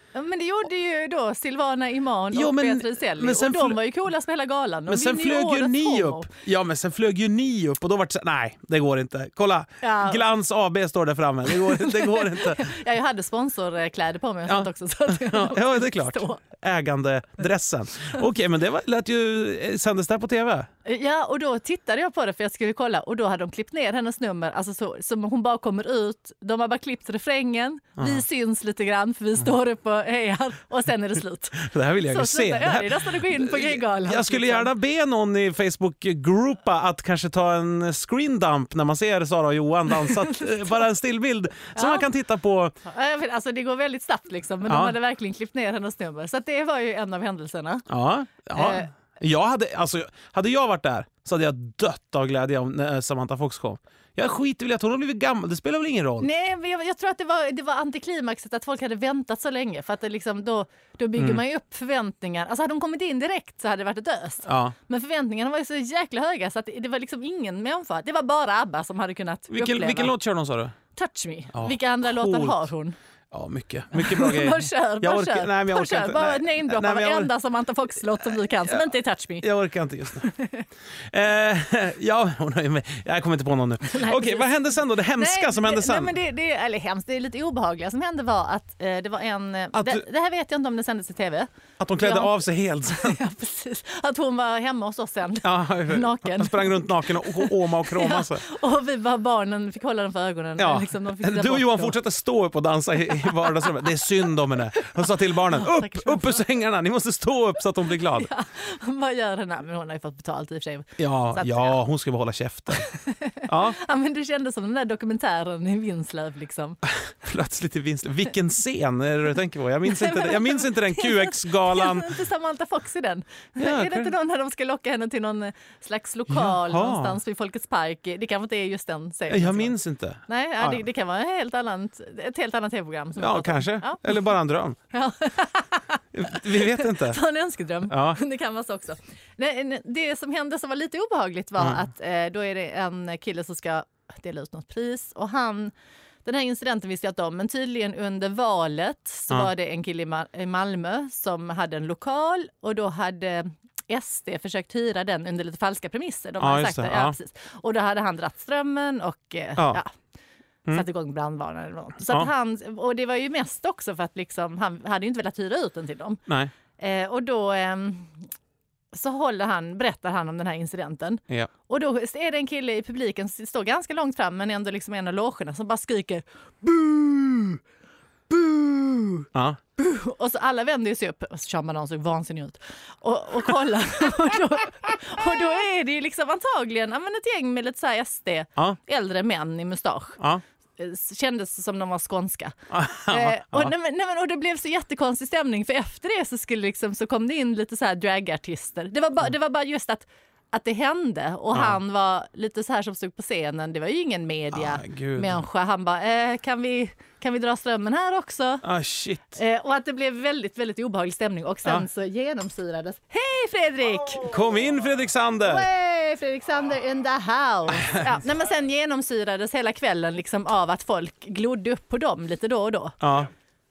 Ja, men det gjorde ju då Silvana Iman Jo, och men- Beatrice Ellie men sen och de fl- var ju coolast med hela galan. De Men sen vinner flög ju årets ni homo. upp. Ja, men sen flög ju ni upp och då var det så nej, det går inte. Kolla, Ja. Glans AB står där framme. Det går, det går inte. Ja, jag hade sponsorkläder på mig och Ja. sånt också. Så att Ja, ja, det är klart. Stå. Ägandedressen. Okej, men det var, lät ju... eh, Sändes det här på TV? Ja, och då tittade jag på det för jag skulle kolla och då hade de klippt ner hennes nummer. Alltså så, som hon bara kommer ut, de har bara klippt refrängen, vi syns lite grann för vi står upp och hejar och sen är det slut. Det här vill jag Så ju se. slutar Det jag, det är här, nästan att gå in på gaygalan. jag skulle liksom. gärna be någon i Facebook-gruppa att kanske ta en screen dump när man ser Sara och Johan dansa. Att, eh, Bara en stillbild som man kan titta på. Ja, jag vet, Alltså det går väldigt snabbt liksom, men Ja. de hade verkligen klippt ner hennes nummer. Så att det var ju en av händelserna. Ja, ja. Eh, Jag hade, alltså, hade jag varit där så hade jag dött av glädje om när eh, Samantha Fox kom. Jag skiter väl i att hon har blivit gammal, det spelar väl ingen roll? Nej, men jag, jag tror att det var, det var antiklimaxet att folk hade väntat så länge. För att det liksom, då, då bygger Mm. man ju upp förväntningar. Alltså hade de kommit in direkt så hade det varit ett ös. Ja. Men förväntningarna var ju så jäkla höga så att det var liksom ingen människa. Det var bara ABBA som hade kunnat Vilken, uppleva. vilken låt kör de sa du? Touch me. Ja, Vilka andra coolt. låtar har hon? Ja, mycket. Mycket bra grejer. Bara kör, bara Jag orkar- kör. nej, men jag bara orkar kör. inte. Bara Nej. namedroppa Nej, men jag or- varenda Samantha Fox-låt som du kan som inte är Touch me. Jag orkar inte just nu. eh, ja, hon har ju med. Jag kommer inte på någon nu. Okej, precis. vad hände sen då? Det hemska som hände det, sen? Nej, men det, det, eller hemskt, det är lite obehagliga som hände var att eh, det var en... eh, Att det, du- det här vet jag inte om det sändes i tv. Att hon klädde Ja. av sig helt sen. Ja, precis. Att hon var hemma hos oss sen. Ja, Naken. Hon sprang runt naken och å- åma och kroma sig. Och vi bara barnen fick hålla den för ögonen. Ja. Liksom, de fick titta du och bort Johan då. fortsätter stå upp och dansa i i vardagsrummet. Det är synd om henne. Hon sa till barnen, Ja, upp, tack. upp ur sängarna, ni måste stå upp så att hon blir glad. Vad gör hon? Nej, men hon har ju fått betalt i och för sig. Så Ja, att- ja hon ska bara hålla käften. Ja, Ja, men det kändes som den där dokumentären i Vinslöv. Liksom. plötsligt i vinst. Vilken scen är det du tänker på? Jag minns inte, den- jag minns inte den QX-galan. Finns inte Samantha Fox i den? är det kan- inte någon när de ska locka henne till någon eh, slags lokal Jaha. någonstans vid Folkets park? Det kanske inte är just den serien. Jag minns inte. Nej, Ja, ja, det, ja. det kan vara en helt annat, ett helt annat tv-program. som jag Ja, pratar om. kanske. Ja. Eller bara en dröm. Ja. Vi vet inte. Ta en önskedröm. Ja. Det kan vara så också. Nej, nej, Det som hände som var lite obehagligt Mm. var att eh, då är det en kille som ska dela ut något pris och han den här incidenten visste jag inte om, men tydligen under valet så Ja. var det en kille i Ma- i Malmö som hade en lokal och då hade SD försökt hyra den under lite falska premisser. De Ja, hade just sagt det, det. ja. Ja, precis. Och då hade han dratt strömmen och eh, Ja. Mm. ja, satt igång brandvarnare eller något. Så Ja. att han, och det var ju mest också för att liksom, han hade ju inte velat hyra ut den till dem. Nej. Eh, och då ehm, så håller han, berättar han om den här incidenten. Ja. Och då är det en kille i publiken, s- står ganska långt fram men ändå liksom i en av logerna som bara skriker bu! Bu! Ja. Och så alla vänder ju sig upp, och så kör man någon så vansinnig ut, och, och kollar. och, då, och då är det ju liksom antagligen ja, men ett gäng med lite så här SD, Ja. äldre män i mustasch Ja. eh, kändes som de var skånska. Eh, och, nej, men- nej, men, och det blev så jättekonstig stämning för efter det så, skulle liksom, så kom det in lite så här dragartister. Det var, bara- Mm. det var bara just att, att det hände och han var lite så här som stod på scenen. Det var ju ingen Ah, media gud. människa. Han bara, eh, kan, vi, kan vi dra strömmen här också? Ah, shit. Eh, och att det blev väldigt, väldigt obehaglig stämning och sen Ja. så genomsyrades. Hej Fredrik! Kom in Fredrik Sander! Hey, Fredrik Sander in the house! Ja, nej, men sen genomsyrades hela kvällen liksom av att folk glodde upp på dem lite då och då. Ja.